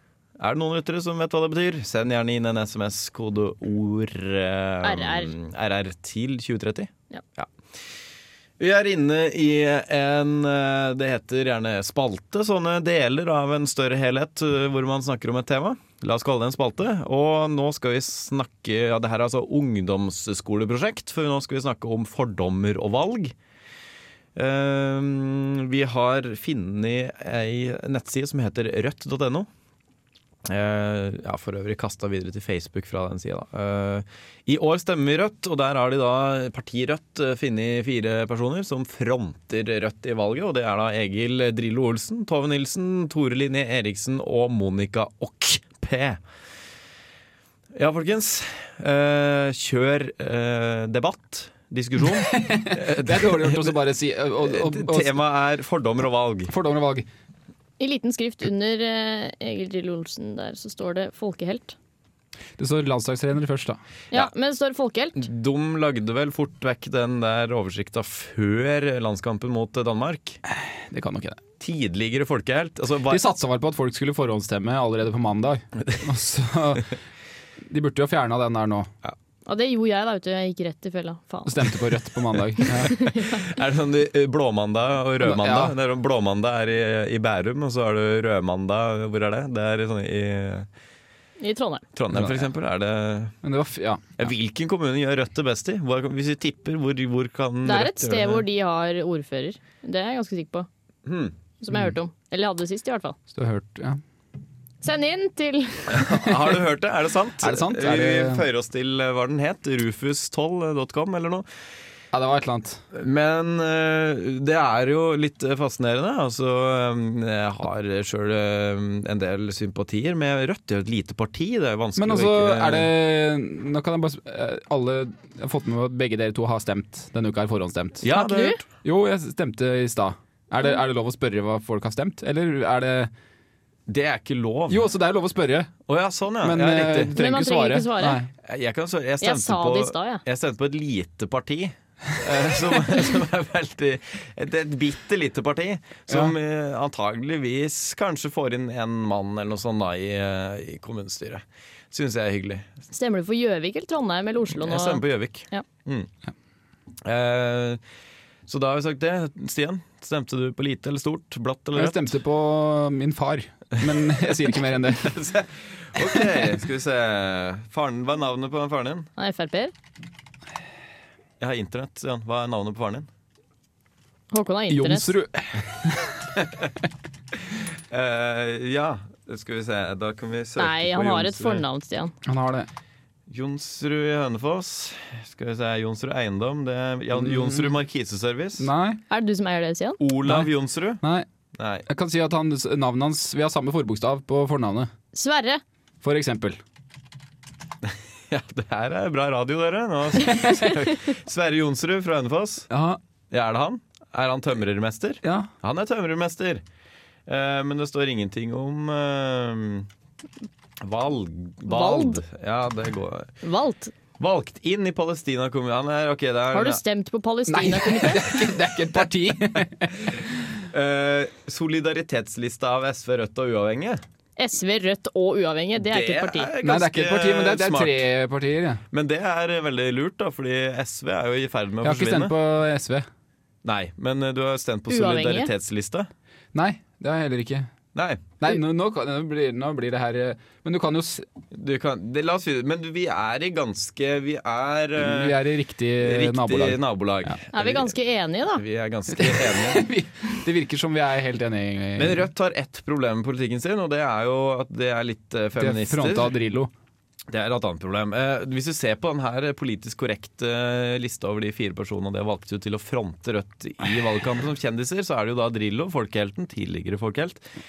Er det noen lyttere som vet hva det betyr? Send gjerne inn en SMS, kodeord eh, RR. RR til 2030. Ja. Vi er inne i en eh, Det heter gjerne spalte. Sånne deler av en større helhet eh, hvor man snakker om et tema. La oss kalle det en spalte. Og nå skal vi snakke Ja, det her er altså ungdomsskoleprosjekt, for nå skal vi snakke om fordommer og valg. Eh, Vi har funnet ei nettside som heter rødt.no. Eh, ja, for øvrig kasta videre til Facebook fra den sida. Eh, I år stemmer vi Rødt, og der har de da partiet Rødt eh, funnet fire personer som fronter Rødt i valget. Og det er da Egil Drillo Olsen, Tove Nilsen, Tore Linje Eriksen og Monica Okp. Ja, folkens. Eh, kjør eh, debatt. Diskusjon. Det er dårlig gjort å så bare si eh, og, og, og, Temaet er fordommer og valg. Fordommer og valg. I liten skrift under eh, Egil Drillo Olsen der, så står det 'folkehelt'. Det står landslagstrener først, da. Ja, men det står 'folkehelt'. De lagde vel fort vekk den der oversikta før landskampen mot Danmark. Det kan nok det. tidligere folkehelt. Altså, hva, De satsa vel på at folk skulle forhåndsstemme allerede på mandag. Og så, de burde jo fjerna den der nå. Og det gjorde jeg da, vet du. Jeg gikk rett i fella. Faen. Stemte på Rødt på mandag. er det sånn eh, blåmandag og rødmandag? Ja. Det er sånn Blåmandag er i, i Bærum, og så er det rødmandag Hvor er det? Det er i sånn i I Trondheim. Trondheim, for eksempel. Er det Men det var, f- ja. ja, Hvilken kommune gjør Rødt det best i? Hva, hvis vi tipper, hvor, hvor kan Det er Rødt et gjøre sted det? hvor de har ordfører. Det er jeg ganske sikker på. Hmm. Som jeg hørte om. Eller hadde sist, i hvert fall. Så du har hørt ja. Send inn til Har du hørt det? Er det sant? Er det sant? Vi Er det- føyer oss til eh, hva den het, rufus12.com eller noe. ja, det var et eller annet. Men eh, det er jo litt fascinerende. Altså, eh, jeg har sjøl en del sympatier med Rødt. Det er jo et lite parti. Det er jo vanskelig Men altså, å ikke er det Nå kan jeg bare sp- eh, Alle jeg har fått med meg at begge dere to har stemt denne uka. har forhåndsstemt. ja, Har det er du? gjort. Jo, jeg stemte i stad. Er det, er det lov å spørre hva folk har stemt, eller er det Det er ikke lov. Jo, så det er lov å spørre, Å ja, sånn ja. men ja eh, riktig. du Men trenger man ikke svare. trenger ikke svare. Nei. Jeg, kan, svare- jeg, stemte Jeg sa på, det i stad, jeg. Jeg stemte på et lite parti. eh, som, som er veldig Et, et bitte lite parti. Som eh, antageligvis kanskje får inn en mann eller noe sånt da i, eh, i kommunestyret. Syns jeg er hyggelig. Stemmer du for Gjøvik eller Trondheim eller Oslo nå? Jeg stemmer på Gjøvik. Ja. Mm. Eh, så da har vi sagt det. Stian, stemte du på lite eller stort? Blatt eller Jeg rødt? stemte på min far, men jeg sier ikke mer enn det. OK, skal vi se. Faren, hva er navnet på faren din? Han er Frp-er. Jeg har internett, Stian. Hva er navnet på faren din? Håkon har internett. Jonsrud. Eh, ja, skal vi se. Da kan vi søke Nei, på han har et Jonsrud. fornavn, Stian. Han har det. Jonsrud i Hønefoss. Skal vi se. Jonsrud Eiendom. Det er Jan- Mm. Jonsrud Markiseservice. Nei, Er det du som eier det, Stian? Olav Nei. Jonsrud. nei. Nei. Jeg kan si at han, navnet hans Vi har samme forbokstav på fornavnet, Sverre! for eksempel. Ja, det her er bra radio, dere. Nå ser vi. Sverre Jonsrud fra Hønefoss. Ja, Ja, er det han? Er han tømrermester? ja. Han er tømrermester. Eh, men det står ingenting om eh, valg... Vald. Ja, det går Valgt. Valgt inn i Palestina-kommunen. Han er- ok, det er- Har du stemt på Nei, Palestina? det er, ikke, det er ikke et parti! Eh, solidaritetslista av SV, Rødt og Uavhengige. SV, Rødt og Uavhengig, det er ikke et parti. Nei, det er ikke et parti, men det er, det er tre partier. Ja. Men det er eh, veldig lurt, da, fordi SV er jo i ferd med å Jeg har ikke forsvinne. stemt på SV. Nei, men eh, du har stemt på Uavhengige? solidaritetslista? Nei, det har jeg heller ikke. Nei. Nei, nå, nå, kan, nå, blir, nå blir det her eh, Men du kan jo s- Du kan, det, la oss videre. Men vi er i ganske Vi er, eh, Vi er i riktig, riktig nabolag. Eh, nabolag. Er vi ganske enige, da? Vi er ganske enige. Vi- Det virker som vi er helt enige. Men Rødt har ett problem med politikken sin, og det er jo at det er litt eh, Det er feminister. fronta av Drillo. Det er et annet problem. Eh, hvis du ser på den her politisk korrekte lista over de fire personene de har valgt ut til å fronte Rødt i valgkampen som kjendiser, så er det jo da Drillo, folkehelten, tidligere folkehelt.